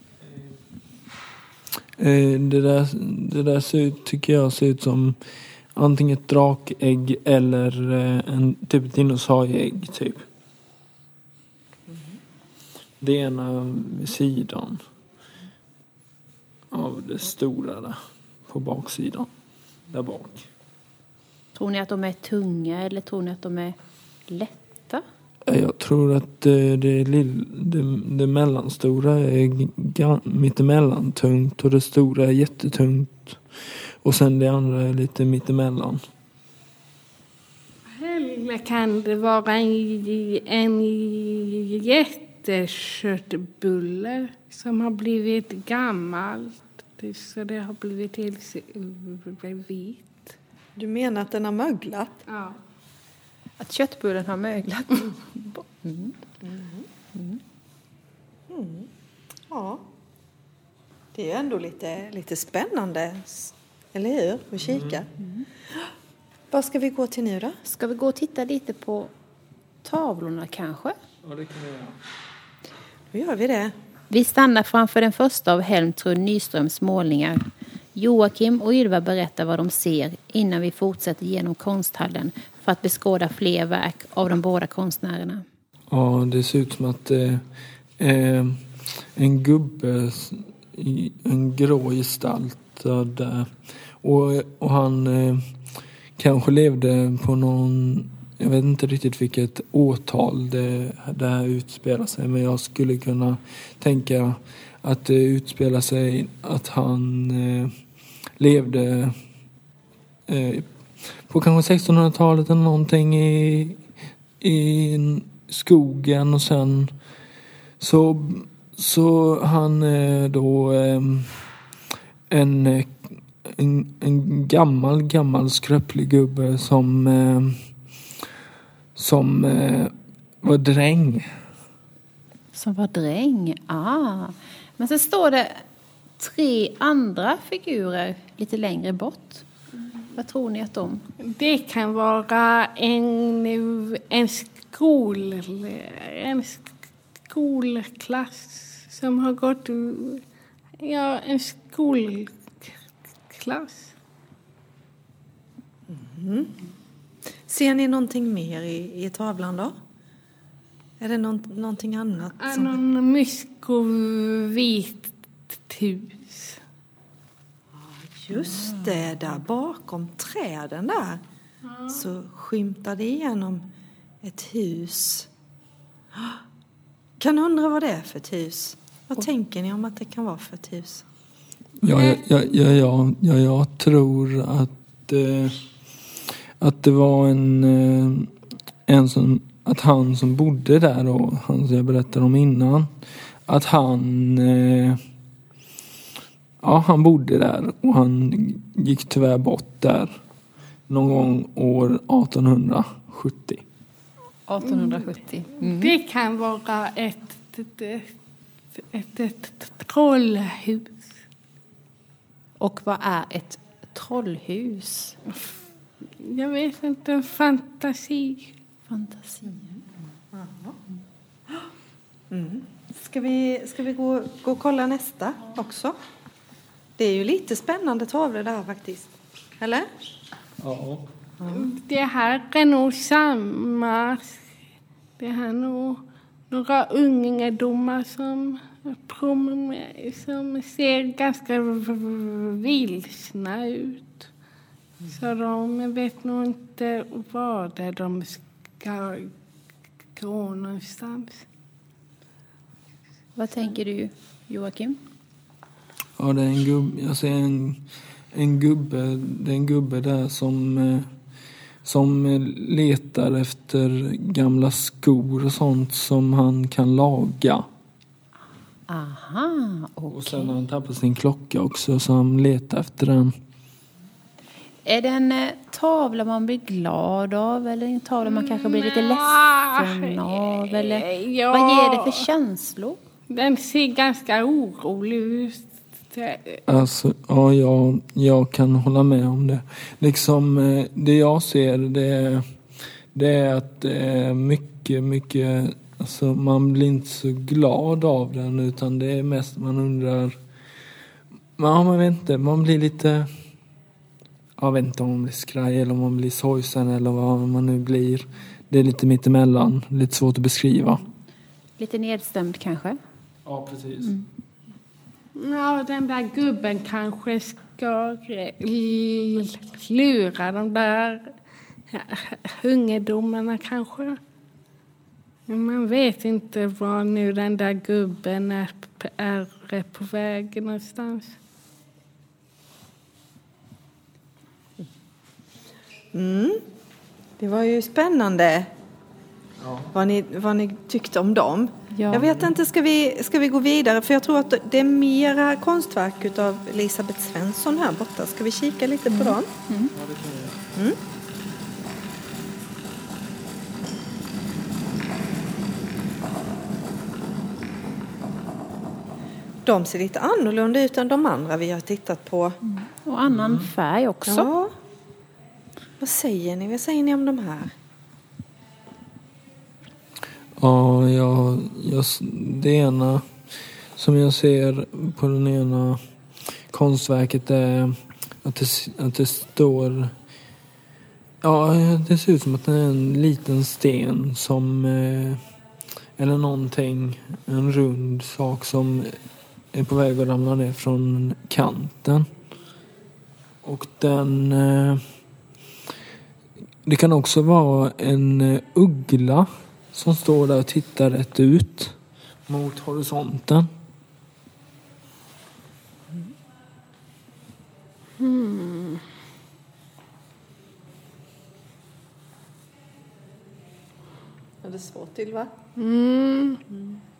Eh, Det där, det där ser ut, tycker jag ser ut som antingen ett drakägg eller eh, en typ ett dinosaurieägg typ. Det ena vid sidan av det stora där på baksidan. Där bak. Tror ni att de är tunga eller tror ni att de är lätta? Jag tror att eh, det, lill, det, det mellanstora är mittemellan tungt och det stora är jättetungt. Och sen det andra är lite mittemellan. Eller kan det vara en, en jätteköttbulle som har blivit gammalt så det har blivit helt vit? Du menar att den har möglat? Ja. Att köttbullen har möglat? Ja. Det är ändå lite, lite spännande, eller hur? Att kika. Vad ska vi gå till nu då? Ska vi gå och titta lite på tavlorna kanske? Ja, det kan vi göra. Då gör vi det. Vi stannar framför den första av Helmtrud Nyströms målningar. Joakim och Ylva berättar vad de ser innan vi fortsätter genom konsthallen för att beskåda fler verk av de båda konstnärerna. Ja, det ser ut som att det är en gubbe en grå gestaltad där. Och, och han eh, kanske levde på någon, jag vet inte riktigt vilket årtal det, det här utspelar sig men jag skulle kunna tänka att det utspelar sig att han eh, levde eh, på kanske 1600-talet eller någonting i, i skogen och sen så, så han eh, då eh, en, en, en gammal, gammal skröplig gubbe som, eh, som eh, var dräng. Som var dräng. Ah. Men sen står det tre andra figurer lite längre bort. Vad tror ni att de... Det kan vara en, en, skol, en skolklass som har gått... Ja, en skolklass. Ser ni någonting mer i, i tavlan då? Är det någon, någonting annat? Som... Någon myskovit hus. Just det, där bakom träden där så skymtar det igenom ett hus. Kan undra vad det är för ett hus. Vad tänker ni om att det kan vara för ett hus? Ja, ja, ja, ja, ja, ja jag tror att, eh, att det var en, eh, en som, att han som bodde där och han som jag berättade om innan, att han eh, Ja, han bodde där och han gick tyvärr bort där någon gång år 1870. 1870. Det kan vara ett, ett, ett, ett, ett trollhus. Och vad är ett trollhus? Jag vet inte, fantasi. Fantasi. Ska vi, ska vi gå, gå och kolla nästa också? Det är ju lite spännande tavlor det här faktiskt. Eller? Ja. Det här är nog samma. Det här är nog några ungdomar som, som ser ganska vilsna ut. Så de vet nog inte var de ska gå någonstans. Vad tänker du, Joakim? Ja, det är en gubbe, jag ser en, en gubbe, det är en gubbe där som, eh, som letar efter gamla skor och sånt som han kan laga. Aha, Och okej. sen har han tappat sin klocka också så han letar efter den. Är det en eh, tavla man blir glad av eller en tavla man kanske blir lite ledsen av? Eller Ja. vad ger det för känslor? Den ser ganska orolig ut. Alltså, ja, jag, jag kan hålla med om det. Liksom, eh, det jag ser det är, det är att det är mycket, mycket, alltså man blir inte så glad av den utan det är mest man undrar, ja man vet inte, man blir lite, jag vet inte om man blir skraj eller om man blir sorgsen eller vad man nu blir. Det är lite mittemellan, lite svårt att beskriva. Lite nedstämd kanske. Ja, precis. Ja, den där gubben kanske ska lura de där ungdomarna kanske. Man vet inte var nu den där gubben är, är på väg någonstans. Mm. Det var ju spännande vad, ni, vad ni tyckte om dem. Ja. Jag vet inte, ska vi, ska vi gå vidare? För jag tror att det är mera konstverk utav Elisabeth Svensson här borta. Ska vi kika lite på dem? De ser lite annorlunda ut än de andra vi har tittat på. Och annan färg också. Ja. Vad säger ni? Vad säger ni om de här? Ja, jag, jag, det ena som jag ser på den ena konstverket är att det, att det står... Ja, det ser ut som att det är en liten sten som... Eh, eller någonting, en rund sak som är på väg att ramla ner från kanten. Och den... Eh, det kan också vara en eh, uggla som står där och tittar rätt ut mot horisonten. Är det svårt Ylva? Mm.